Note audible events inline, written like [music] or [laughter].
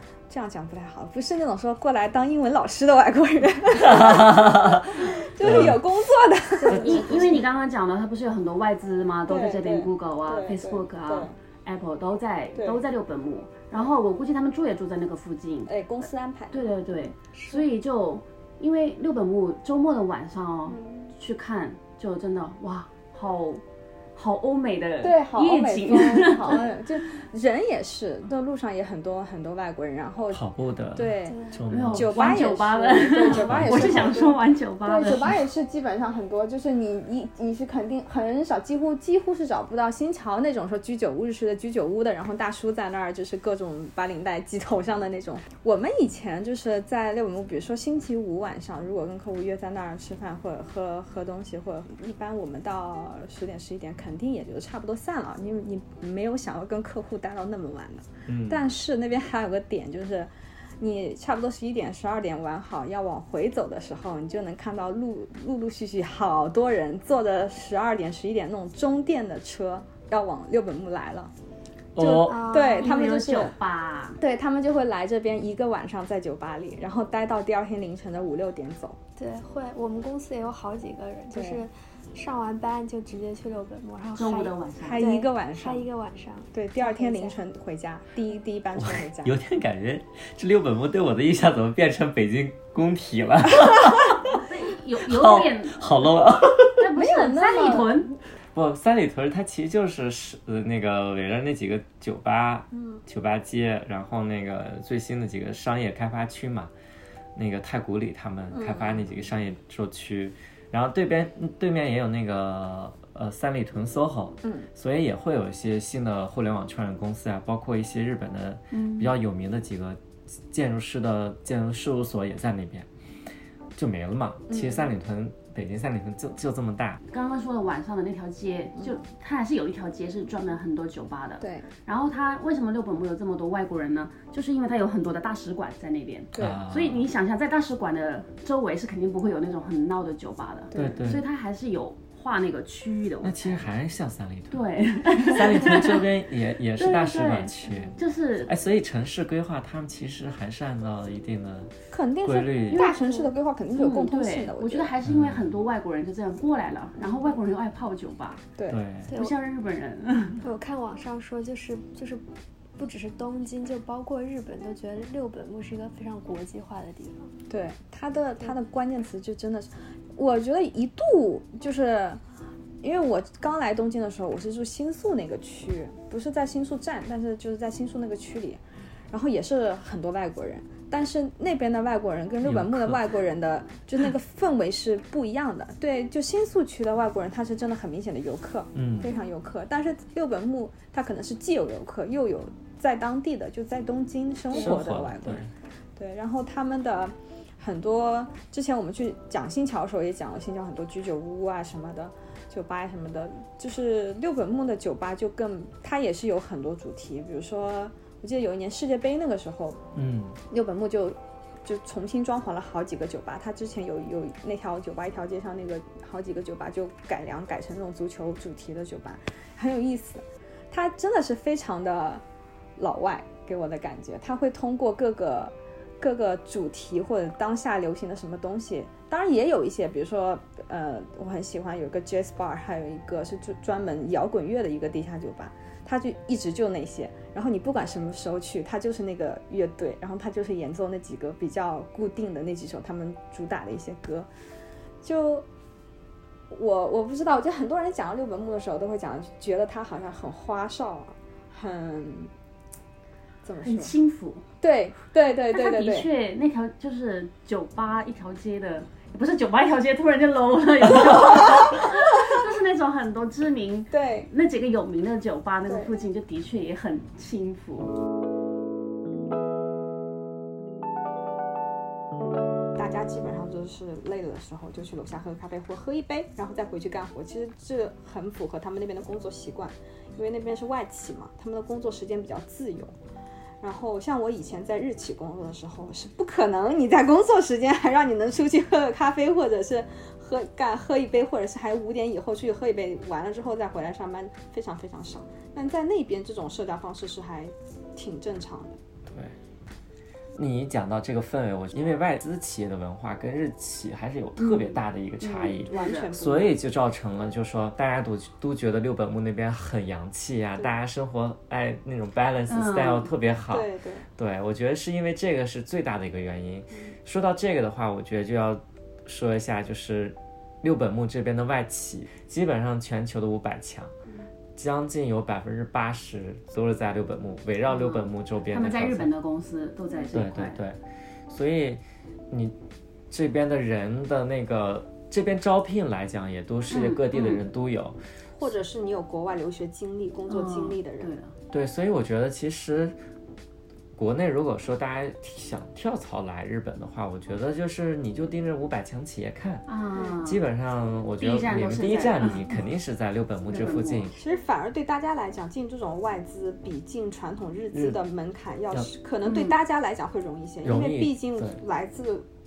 这样讲不太好，不是那种说过来当英文老师的外国 [laughs] 人，就是有工作的。因因为你刚刚讲了，它不是有很多外资吗？都在这边对，Google 啊、对 Facebook 对啊、Apple 都在对都在六本木。然后我估计他们住也住在那个附近。哎，公司安排。对对对，所以就因为哎嗯六本木周末的晚上哦，去看就真的哇，好好欧美的对，好欧夜美景， [laughs] 风，好欧美，就人也是，那路上也很多很多外国人，然后跑步的，，对，嗯就没有酒吧玩也酒吧是的，对酒 [laughs] 吧也是我是想说玩酒吧对，的酒，吧也是基本上很多，就是你你你是肯定很少，几乎几乎是找不到新桥那种说居酒屋式的居酒屋的，然后大叔在那儿就是各种把领带系头上的那种。我们以前就是在六本木，比如说星期五晚上，如果跟客户约在那儿吃饭或者喝喝东西，或者一般我们到十点十一点肯定也就差不多散了，因为你没有想要跟客户待到那么晚的。嗯，但是那边还有个点就是，你差不多十一点、十二点玩好，要往回走的时候，你就能看到陆陆陆续续好多人坐着十二点、十一点那种中电的车要往六本木来了。哦，啊对他因为们有就是酒吧，对他们就会来这边一个晚上在酒吧里，然后待到第二天凌晨的五六点走。对，会我们公司也有好几个人，就对是上完班就直接去六本木，然后中午嗨的晚上嗨对一个晚上嗨一个晚上。对，第二天凌晨回家，第一第一班车回家。有点感觉这六本木对我的印象怎么变成北京工体了？ [laughs] 有好有点，好 low 啊！但不是没有那三里么屯，不，三里屯它其实就是是呃那个围着那几个酒吧，嗯，酒吧街，然后那个最新的几个商业开发区嘛，那个太古里他们开发那几个商业社区，然后对边对面也有那个呃三里屯 SOHO，嗯，所以也会有一些新的互联网圈的公司啊，包括一些日本的比较有名的几个建筑师的建筑事务所也在那边，就没了嘛。其实三里屯。北京三里屯就就这么大，刚刚说的晚上的那条街，就它还是有一条街是专门很多酒吧的，啊对然后它为什么六本木有这么多外国人呢？就是因为它有很多的大使馆在那边，对啊所以你想想，在大使馆的周围是肯定不会有那种很闹的酒吧的，对对，所以它还是有划那个区域的。那其实还是像三里屯，对，三里屯周边也也是大使馆区。就是哎，所以城市规划他们其实还是按照一定的，肯定规律是大城市的规划肯定是有共通性的，嗯对我我觉得还是因为很多外国人就这样过来了，然后外国人又爱泡酒吧，对对，对不像日本人。嗯我看网上说，就是就是，不只是东京，就包括日本，都觉得六本木是一个非常国际化的地方。？对它的它的关键词就真的是，我觉得一度就是，因为我刚来东京的时候，我是住新宿那个区，不是在新宿站，但是就是在新宿那个区里，然后也是很多外国人，但是那边的外国人跟日本木的游客外国人的就那个氛围是不一样的。对，就新宿区的外国人，他是真的很明显的游客，嗯非常游客，但是六本木他可能是既有游客又有在当地的，就在东京生生活活的外国对人。对，然后他们的很多，之前我们去讲新桥的时候也讲了新桥很多居酒屋啊什么的，酒吧什么的，就是六本木的酒吧就更，它也是有很多主题，比如说我记得有一年世界杯那个时候，嗯，六本木就就重新装潢了好几个酒吧，它之前有有那条酒吧一条街上那个好几个酒吧就改良改成那种足球主题的酒吧，很有意思。它真的是非常的老外给我的感觉，它会通过各个各个主题或者当下流行的什么东西，当然也有一些，比如说呃，我很喜欢有一个 jazz bar，还有一个是专专门摇滚乐的一个地下酒吧。它就一直就那些，然后你不管什么时候去，它就是那个乐队，然后它就是演奏那几个比较固定的那几首他们主打的一些歌。就我我不知道，我觉得很多人讲到六本木的时候，都会讲觉得它好像很花哨啊，很怎么很说？轻浮，嗯对对对对对但它的 [laughs] 对，确那条就是酒吧一条街的，也不是酒吧一条街，突然就 low 了，有时候 [laughs] 就是那种很多知名对那几个有名的酒吧，那个对附近就的确也很幸福。大家基本上就是累了的时候就去楼下喝个咖啡或喝一杯，然后再回去干活。其实这很符合他们那边的工作习惯，因为那边是外企嘛，他们的工作时间比较自由。然后像我以前在日企工作的时候，是不可能你在工作时间还让你能出去喝个咖啡，或者是喝干喝一杯，或者是还五点以后出去喝一杯，完了之后再回来上班，非常非常少。但在那边这种社交方式是还挺正常的。对。你讲到这个氛围，我因为外资企业的文化跟日企还是有特别大的一个差异，嗯完全不一样所以就造成了，就说大家都都觉得六本木那边很洋气呀、大家生活哎那种 balance 嗯 style 特别好，对对，对，我觉得是因为这个是最大的一个原因。嗯说到这个的话，我觉得就要说一下，就是六本木这边的外企，基本上全球的五百强，嗯将近有百分之八十都是在六本木，围绕六本木周边哦他的们在票日价本的公司都在这一对对块，对，所以你这边的人的那个这边招聘来讲，也都世界嗯各地的嗯人都有。或者是你有国外留学经历、工作经历的嗯对人，的，对，所以我觉得其实国内如果说大家想跳槽来日本的话，我觉得就是你就盯着五百强企业看。啊，基本上，我觉第一得站你都们是第一在站 [laughs] 嗯你肯定是在六本木这六本附木近，其实反而对大家来讲，进这种外资比进传统日资的门槛要要是，可能对大家来讲会容易一些，因容易为毕竟对来自